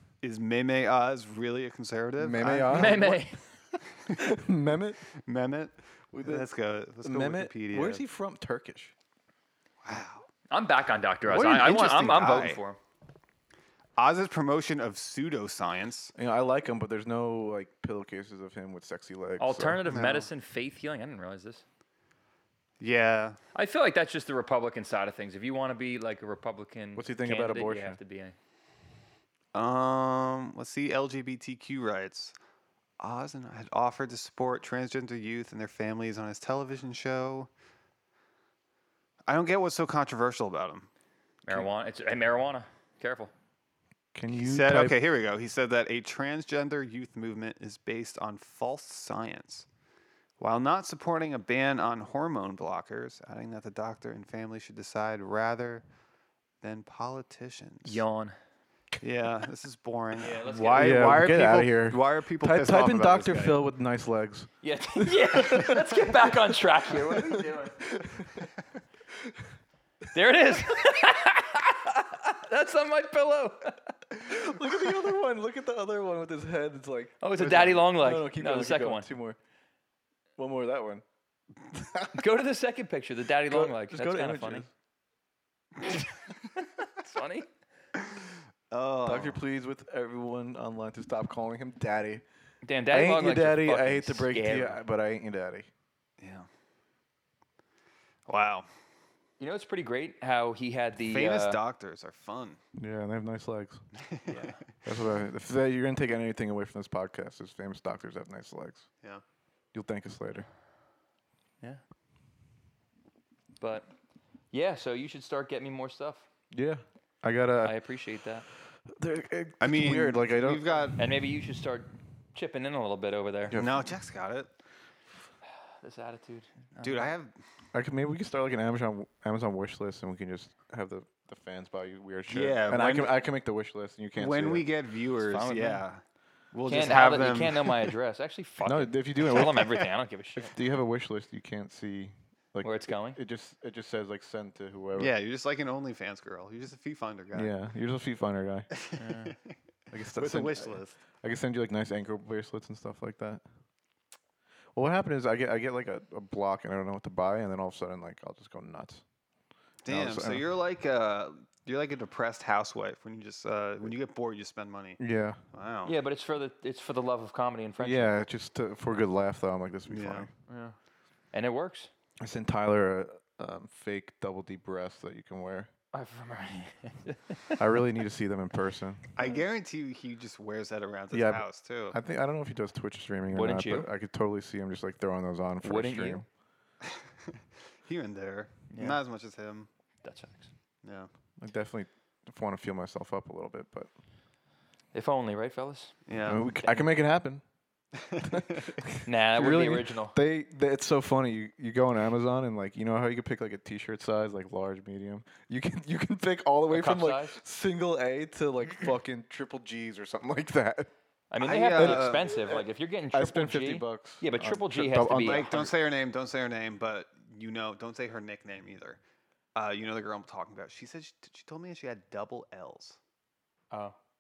Is Meme Oz really a conservative? Mehmet I- Oz? May Mehmet. May. Mehmet. Mehmet. the- Let's go. Let's go Mehmet. Wikipedia. Where's he from? Turkish. Wow. I'm back on Dr. Oz. What I, an I want, I'm, interesting I'm voting guy. for him. Oz's promotion of pseudoscience. You know, I like him, but there's no like pillowcases of him with sexy legs. so- Alternative No. medicine, faith healing. I didn't realize this. Yeah. I feel like that's just the Republican side of things. If you want to be like a Republican, What's he think about candidate, abortion? You have to be. A, Um. Let's see. LGBTQ rights. Oz and had offered to support transgender youth and their families on his television show. I don't get what's so controversial about him. marijuana. It's hey, marijuana. Careful. Can you He said, type- okay, here we go. He said that a transgender youth movement is based on false science. While not supporting a ban on hormone blockers, adding that the doctor and family should decide rather than politicians. Yawn. Yeah, this is boring. let's get- why, Yeah, why are get people, outta here. Why are people Type, pissed type off in about this Doctor guy? Phil with nice legs. Yeah, yeah. Let's get back on track here. What are we doing? There it is. That's on my pillow. Look at the other one. Look at the other one with his head. It's like Oh, it's a daddy long leg. No, no, keep No, going, the keep second going. one. Two more. One more. of That one. Go to the second picture, the daddy long leg. just That's go to kind of funny. images. It's funny. Oh, Doctor, please, with everyone online to stop calling him daddy. Damn, I daddy ain't long your legs. are daddy. I fucking hate to break it to you, scary. I- but I ain't your daddy. yeah. Oh, Wow. You know, it's pretty great how he had the Famous uh, doctors are fun. Yeah, and they have nice legs. That's what I, if that- you're gonna take anything away from this podcast, is famous doctors have nice legs. Yeah. You'll thank us later. Yeah. But yeah, so you should start getting me more stuff. Yeah, I gotta. I appreciate that, They're- it- I it's mean, weird. Like I don't. We've got. and maybe you should start chipping in a little bit over there. Yeah. No, Jack's got it. This attitude. Dude, I have I could maybe we could start like an Amazon Amazon wish list, and we can just have the the fans buy you weird shit. Yeah, and I when- can I can make the wish list, and you can't. when see we it. get viewers, fine with me. yeah, we'll Can't- just how have the- them. You can't know my address. Actually, fuck. no, it. if you do a Tell wish, them everything. I don't give a shit do you have a wish list, you can't see like where it's going. it just it just says like send to whoever. yeah, you're just like an OnlyFans girl. You're just a fee finder guy. yeah. You're just a feet finder guy. I guess With a wish list. I can send you like nice ankle bracelets and stuff like that. Well, what happened is I get I get like a, a block and I don't know what to buy, and then all of a sudden like I'll just go nuts. Damn. so- so you're like a you're like a depressed housewife when you just uh, when you get bored, you spend money. Yeah, Wow. Yeah, but it's for the it's for the love of comedy and friendship. yeah, just to, for a good laugh though. I'm like this would be Yeah. funny. And it works. I sent Tyler a um, fake double D breast that you can wear. I remember. I really need to see them in person. I guarantee you, he just wears that around his Yeah, but house too. I think I don't know if he does Twitch streaming or Wouldn't not, you? but I could totally see him just like throwing those on for Wouldn't a stream. you? Here and there, not as much as him. That sucks. Yeah. I definitely want to feel myself up a little bit, but If only, right, fellas? I, Yeah. mean, we c- I can make it happen. Nah, that would really be original. They, they it's so funny. You you go on Amazon and like you know how you can pick like a t-shirt size, like large, medium. You can you can pick all the way from cup like size? single A to like fucking triple G's or something like that. I mean, they I, have to be uh, expensive. Like if you're getting triple I spent G, fifty bucks. Yeah, but on triple tri- G has dou- to on be- Like, don't say her name. Don't say her name. But you know, don't say her nickname either. Uh, you know the girl I'm talking about. She said she, she told me she had double L's. oh,